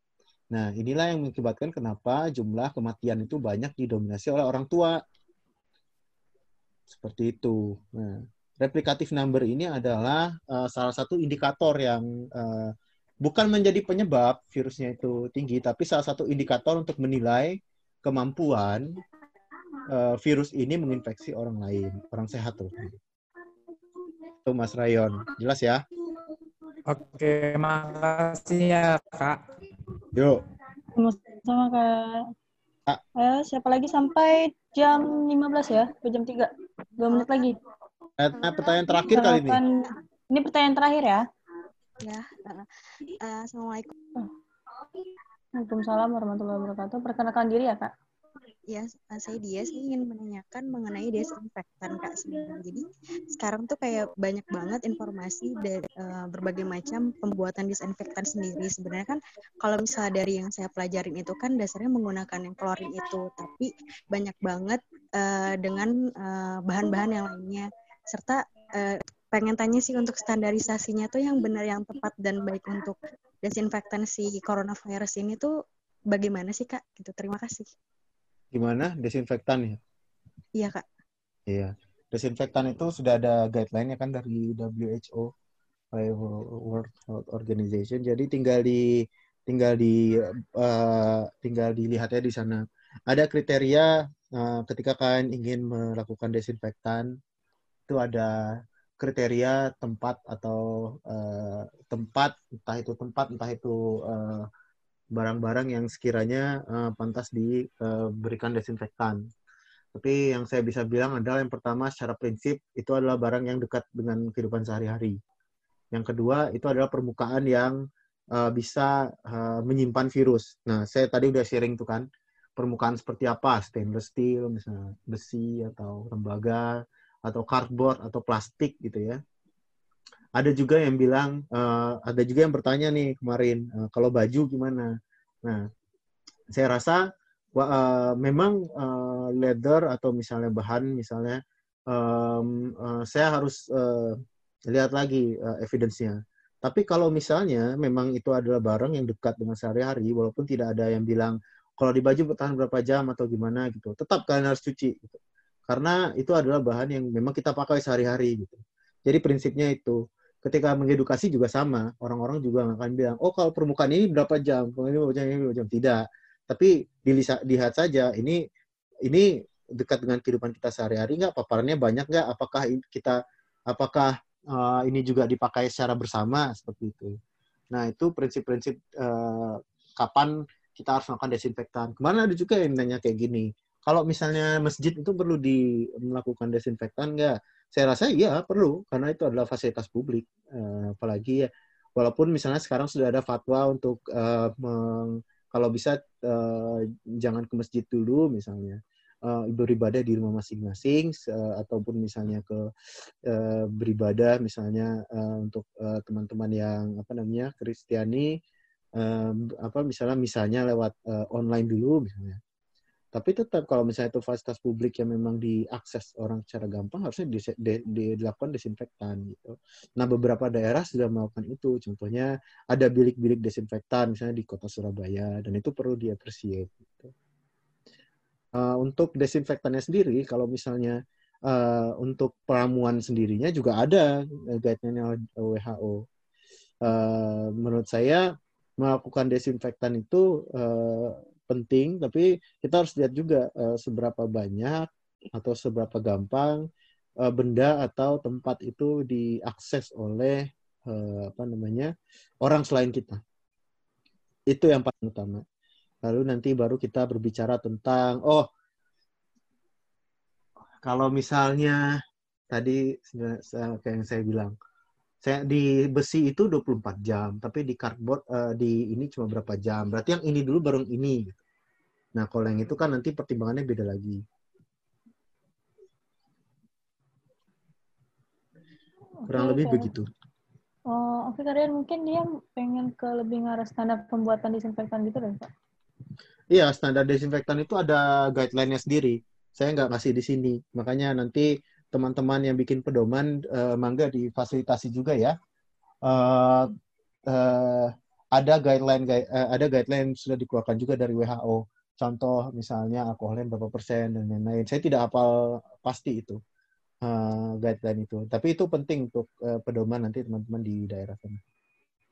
Nah, inilah yang mengakibatkan kenapa jumlah kematian itu banyak didominasi oleh orang tua. Seperti itu. Nah, replikatif number ini adalah uh, salah satu indikator yang uh, bukan menjadi penyebab virusnya itu tinggi, tapi salah satu indikator untuk menilai kemampuan uh, virus ini menginfeksi orang lain, orang sehat tuh. Itu Mas Rayon, jelas ya? Oke, makasih ya, Kak. Yuk. Sama-sama kak. Kak. Ayo siapa lagi sampai jam 15 ya? Ke jam 3. Dua menit lagi. Nah, pertanyaan terakhir kali ini. Ini pertanyaan terakhir ya. Ya, uh, uh, assalamualaikum. Waalaikumsalam warahmatullahi wabarakatuh. Perkenalkan diri ya kak. Ya, uh, saya dia. Saya ingin menanyakan mengenai desinfektan kak sebenarnya. Jadi sekarang tuh kayak banyak banget informasi dari uh, berbagai macam pembuatan desinfektan sendiri. Sebenarnya kan kalau misalnya dari yang saya pelajarin itu kan dasarnya menggunakan yang klorin itu, tapi banyak banget uh, dengan uh, bahan-bahan yang lainnya. Serta uh, pengen tanya sih untuk standarisasinya tuh yang benar yang tepat dan baik untuk desinfektan si coronavirus ini tuh bagaimana sih kak? Gitu. Terima kasih. Gimana desinfektan ya? Iya kak. Iya. Desinfektan itu sudah ada guideline-nya kan dari WHO, World Health Organization. Jadi tinggal di tinggal di uh, tinggal dilihatnya di sana. Ada kriteria uh, ketika kalian ingin melakukan desinfektan itu ada kriteria tempat atau uh, tempat entah itu tempat entah itu barang barang-barang yang sekiranya uh, pantas diberikan uh, desinfektan. Tapi yang saya bisa bilang adalah yang pertama secara prinsip itu adalah barang yang dekat dengan kehidupan sehari-hari. Yang kedua itu adalah permukaan yang uh, bisa uh, menyimpan virus. Nah, saya tadi udah sharing tuh kan permukaan seperti apa, stainless steel misalnya, besi atau tembaga atau cardboard atau plastik gitu ya. Ada juga yang bilang, uh, ada juga yang bertanya nih kemarin, uh, kalau baju gimana? Nah, saya rasa uh, memang uh, leather atau misalnya bahan misalnya um, uh, saya harus uh, lihat lagi uh, evidence-nya. Tapi kalau misalnya memang itu adalah barang yang dekat dengan sehari-hari, walaupun tidak ada yang bilang kalau di baju bertahan berapa jam atau gimana gitu, tetap kalian harus cuci. Gitu. Karena itu adalah bahan yang memang kita pakai sehari-hari gitu. Jadi prinsipnya itu. Ketika mengedukasi juga sama, orang-orang juga akan bilang, oh kalau permukaan ini berapa jam, ini berapa jam, ini berapa jam. Tidak. Tapi dilihat saja ini ini dekat dengan kehidupan kita sehari-hari nggak? Paparannya banyak nggak? Apakah kita apakah uh, ini juga dipakai secara bersama? Seperti itu. Nah itu prinsip-prinsip uh, kapan kita harus melakukan desinfektan. Ke mana ada juga yang nanya kayak gini kalau misalnya masjid itu perlu di melakukan desinfektan nggak? Saya rasa iya perlu. Karena itu adalah fasilitas publik. Uh, apalagi ya walaupun misalnya sekarang sudah ada fatwa untuk uh, meng, kalau bisa uh, jangan ke masjid dulu misalnya. Uh, beribadah di rumah masing-masing uh, ataupun misalnya ke uh, beribadah misalnya uh, untuk teman-teman uh, yang apa namanya Kristiani uh, apa misalnya misalnya lewat uh, online dulu misalnya tapi tetap kalau misalnya itu fasilitas publik yang memang diakses orang secara gampang harusnya di, di, di, dilakukan desinfektan gitu. Nah beberapa daerah sudah melakukan itu. Contohnya ada bilik-bilik desinfektan misalnya di kota Surabaya dan itu perlu diapresiasi. Gitu. Uh, untuk desinfektannya sendiri kalau misalnya uh, untuk peramuan sendirinya juga ada guideline WHO. Uh, menurut saya melakukan desinfektan itu uh, penting, tapi kita harus lihat juga uh, seberapa banyak atau seberapa gampang uh, benda atau tempat itu diakses oleh uh, apa namanya orang selain kita. Itu yang paling utama. Lalu nanti baru kita berbicara tentang oh kalau misalnya tadi kayak yang saya bilang saya di besi itu 24 jam, tapi di cardboard uh, di ini cuma berapa jam. Berarti yang ini dulu baru ini. Gitu. Nah, kalau yang itu kan nanti pertimbangannya beda lagi. Kurang okay, lebih okay. begitu. Oh, oke okay, kalian mungkin dia pengen ke lebih ngarah standar pembuatan disinfektan gitu deh, Pak? Iya, standar desinfektan itu ada guideline-nya sendiri. Saya nggak ngasih di sini. Makanya nanti teman-teman yang bikin pedoman uh, mangga difasilitasi juga ya. Uh, uh, ada guideline uh, ada guideline sudah dikeluarkan juga dari WHO. Contoh misalnya alkoholnya berapa persen dan lain-lain. Saya tidak hafal pasti itu uh, guideline itu. Tapi itu penting untuk uh, pedoman nanti teman-teman di daerah sana.